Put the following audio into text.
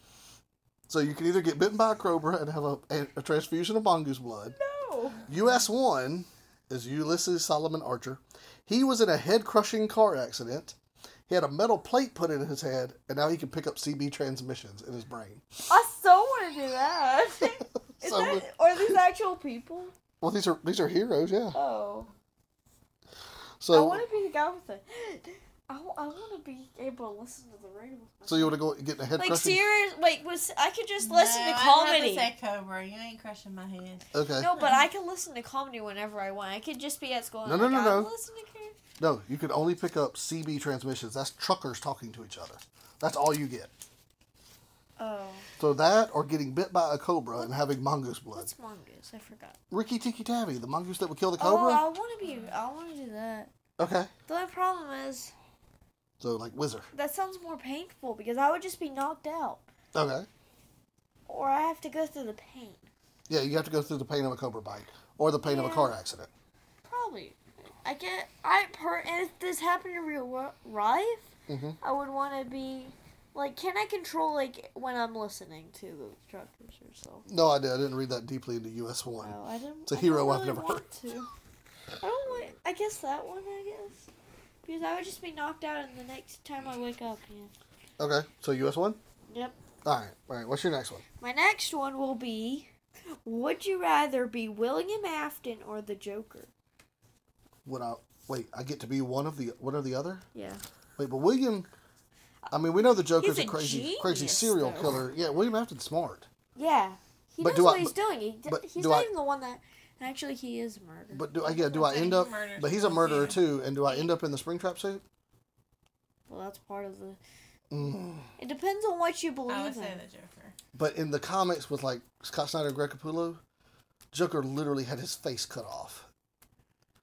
So you can either get bitten by a cobra and have a, a, a transfusion of mongoose blood. No. US 1 is Ulysses Solomon Archer. He was in a head crushing car accident. He had a metal plate put in his head, and now he can pick up CB transmissions in his brain. I so want to do that. Is So- that are these actual people? Well, these are these are heroes, yeah. Oh, I So, want to be the guy with the. I, want to be able to listen to the radio. so you want to go get in a head Like crushing? serious, like was I could just listen No, to I comedy. have to say Cobra. You ain't crushing my head. Okay. No, but I can listen to comedy whenever I want. I could just be at school. And No, I'm no, like, no, I'm no. Listening to No, you can only pick up CB transmissions. That's truckers talking to each other. That's all you get. oh, So that, or getting bit by a cobra and having mongoose blood. what's mongoose? I forgot. Ricky Tiki Tavi, the mongoose that would kill the Oh, cobra. I want to be. I want to do that. Okay. The only problem is So like wizard. that sounds more painful because I would just be knocked out, Okay. or I have to go through the pain. Yeah, you have to go through the pain of a cobra bite or the pain of a Yeah. car accident. Probably. I get. I per. and If this happened in real wo- life, Mhm. I would want to be. Like, can I control like when I'm listening to the truckers or so? No idea. I didn't read that deeply into US one. No, I didn't. It's a I don't hero I've really never want heard. To. I don't want. I guess that one. I guess because I would just be knocked out, and the next time I wake up, yeah. Okay. So US one. Yep. All right. All right. What's your next one? My next one will be. Would you rather be William Afton or the Joker? Would I wait? I get to be one of the one or the other. Yeah. Wait, but William. I mean, we know the Joker's He's a, a crazy, genius, crazy serial though. killer. Yeah, William Afton's smart. Yeah. He But knows do what I- he's but- doing. He, d- but he's do not I- even the one that. Actually, he is murdered. But do I? Yeah, do I Okay, end he up? murdered But he's a him, murderer yeah. too. And do I end up in the Springtrap suit? Well, that's part of the. Mm. It depends on what you believe I would in. say the Joker. But in the comics with like Scott Snyder and Greg Capullo, Joker literally had his face cut off,